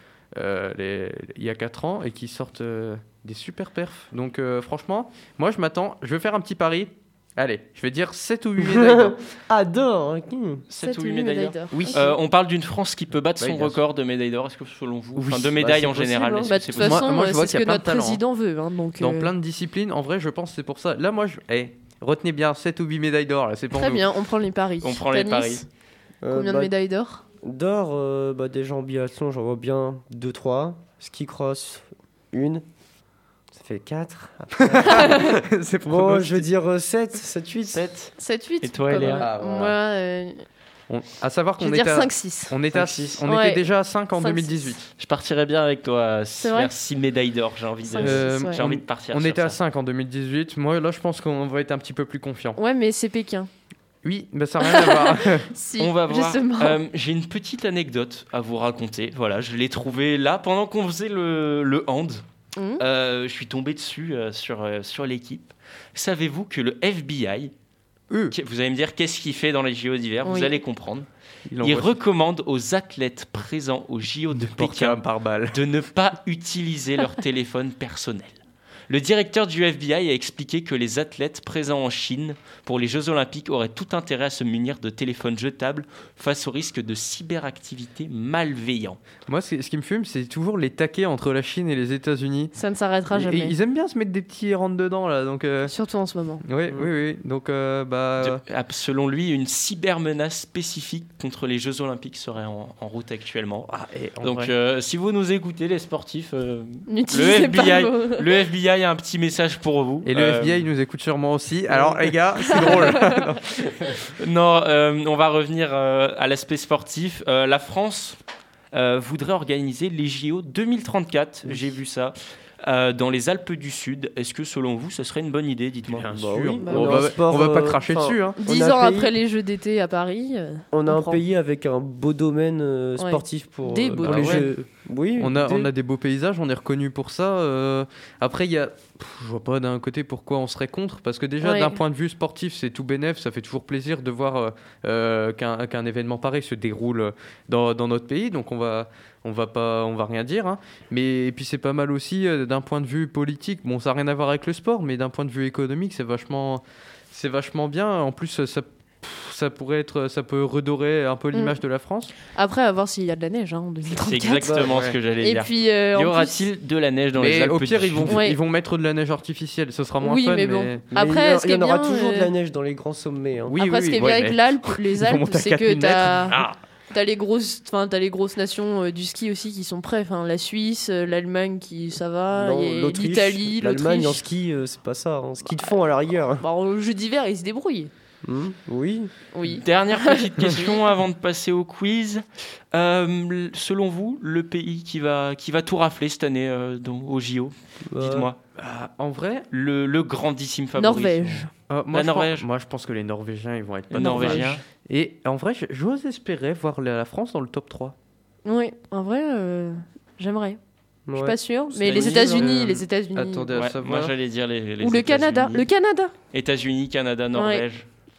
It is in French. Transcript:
euh, euh, les- il y a 4 ans et qui sortent euh, des super perfs. Donc euh, franchement, moi je m'attends, je vais faire un petit pari. Allez, je vais dire 7 ou 8 médailles. d'or. Ah, Adore. Sept ou huit médailles d'or. Oui. Ah, Euh, on parle d'une France qui peut battre Oui, son bien record de médailles d'or. Est-ce que selon vous, Oui. enfin, de Bah, médailles c'est en possible, général, hein. est-ce Bah, que de c'est toute possible façon, euh, vois c'est qu'il y ce a que plein de notre talents, hein. président veut. hein, donc, Dans euh, plein de disciplines, en vrai, je pense que c'est pour ça. Là, moi, je... eh, retenez bien 7 ou 8 médailles d'or, là, c'est pour Très nous. bien, on prend les paris. On prend les Tanis, paris. Euh, Combien de bah, médailles d'or D'or, euh, bah, déjà en biathlon, j'en vois bien 2-3. Ski cross, une. Ça fait 4. C'est Bon, je veux dire euh, 7, 7, 8. 7. 7-8 Et toi, Léa Ah, voilà. Moi, euh, On- À savoir Je qu'on veux était, dire à- 5-6. on était, à- 5-6. on Ouais. était déjà à 5 en 5-6. 2018. Je partirais bien avec toi. C'est vrai Vers 6 médailles d'or, j'ai envie, de, Euh, j'ai on- envie de partir. On sur était à ça. 5 en 2018. Moi, là, je pense qu'on va être un petit peu plus confiant. Ouais, mais c'est Pékin. Oui, mais ça n'a rien à voir. Si, On va voir. justement. Euh, J'ai une petite anecdote à vous raconter. Voilà, je l'ai trouvée là pendant qu'on faisait le, le hand. Mhm. Euh, je suis tombé dessus euh, sur, euh, sur l'équipe. Savez-vous que le FBI, qui- vous allez me dire qu'est-ce qu'il fait dans les JO d'hiver, Oui. vous allez comprendre. Il Il, envoie- recommande aux athlètes présents aux JO de Pékin de ne pas utiliser leur téléphone personnel. Le directeur du FBI a expliqué que les athlètes présents en Chine pour les Jeux Olympiques auraient tout intérêt à se munir de téléphones jetables face au risque de cyberactivité malveillant. Moi, ce ce qui me fume, c'est toujours les taquets entre la Chine et les États-Unis. Ça ne s'arrêtera Et- et jamais. Ils aiment bien se mettre des petits rentres dedans, là. Donc, euh, Surtout en ce moment. Oui, oui, oui. Donc, euh, bah. De- ah, selon lui, une cybermenace spécifique contre les Jeux Olympiques serait en, en route actuellement. ah, en Donc, vrai. euh, si vous nous écoutez, les sportifs, euh, le, N'utilisez pas FBI, vos- le FBI a un petit message pour vous. Et le Euh, FBI, il nous écoute sûrement aussi. Alors, les gars, c'est drôle. non, euh, on va revenir euh, à l'aspect sportif. Euh, la Euh, France euh, voudrait organiser les JO 2034. J'ai vu ça. euh, dans les Alpes du Sud, est-ce que selon vous, ce serait une bonne idée Dites-moi. oui, bah On oui. va- on va pas cracher enfin, dessus, hein. On Dix a ans un pays- après les Jeux d'été à Paris. euh, On a un prend. pays avec un beau domaine euh, Ouais. sportif pour, Des euh, beaux pour les domaines. jeux. Oui, on, a, des- on a des beaux paysages, on est reconnu pour ça. euh, après, il y a. pff, je vois pas d'un côté pourquoi on serait contre, parce que déjà, Ouais. d'un point de vue sportif, c'est tout bénef, ça fait toujours plaisir de voir euh, euh, qu'un qu'un événement pareil se déroule dans, dans notre pays, donc on va. On va pas, on va rien dire, hein. mais et puis c'est pas mal aussi euh, d'un point de vue politique. Bon, ça n'a rien à voir avec le sport, mais d'un point de vue économique, c'est vachement, c'est vachement bien. En plus, ça, pff, ça pourrait être, ça peut redorer un peu Mm. l'image de la France. Après, à voir s'il y a de la neige hein, en 2034. C'est exactement ce que j'allais Et dire. puis, euh, en y plus- aura-t-il de la neige dans Mais les Alpes au pire, du ils vont, Sud Ouais. ils vont mettre de la neige artificielle, ce sera moins Oui, fun. mais bon. Après, il y en a- ce qui il y est en aura bien, toujours de euh, la neige dans les grands sommets. hein. Après, ce qui est bien avec l'Alpe, les Alpes, c'est que t'as Ah. as les grosses, enfin t'as les grosses nations euh, du ski aussi qui sont prêts. Enfin, la Suisse, euh, l'Allemagne qui ça va, Non, et l'Autriche, l'Italie, l'Allemagne en l'Autriche. ski, euh, c'est pas ça. En ski de fond à la rigueur. Bah, en jeu d'hiver, ils se débrouillent. Hmm, oui. Oui. Dernière petite question avant de passer au quiz. Euh, l- selon vous, le pays qui va, qui va tout rafler cette année euh, dans- au JO bah, Bah. Dites-moi. en vrai le, le grandissime favori. Euh, La je Norvège. pense- moi, je pense que les Norvégiens, ils vont être pas Les Norvégiens. mal. Et en vrai, je- j'ose espérer voir la la France dans le top 3. Oui, en vrai, euh, j'aimerais. Je suis Ouais. pas sûre, C'est mais les possible, hein. États-Unis, Euh, les États-Unis. attendez à Ouais, savoir. moi j'allais dire les, les Ou le États-Unis. Canada, le Canada. États-Unis, Canada, Norvège.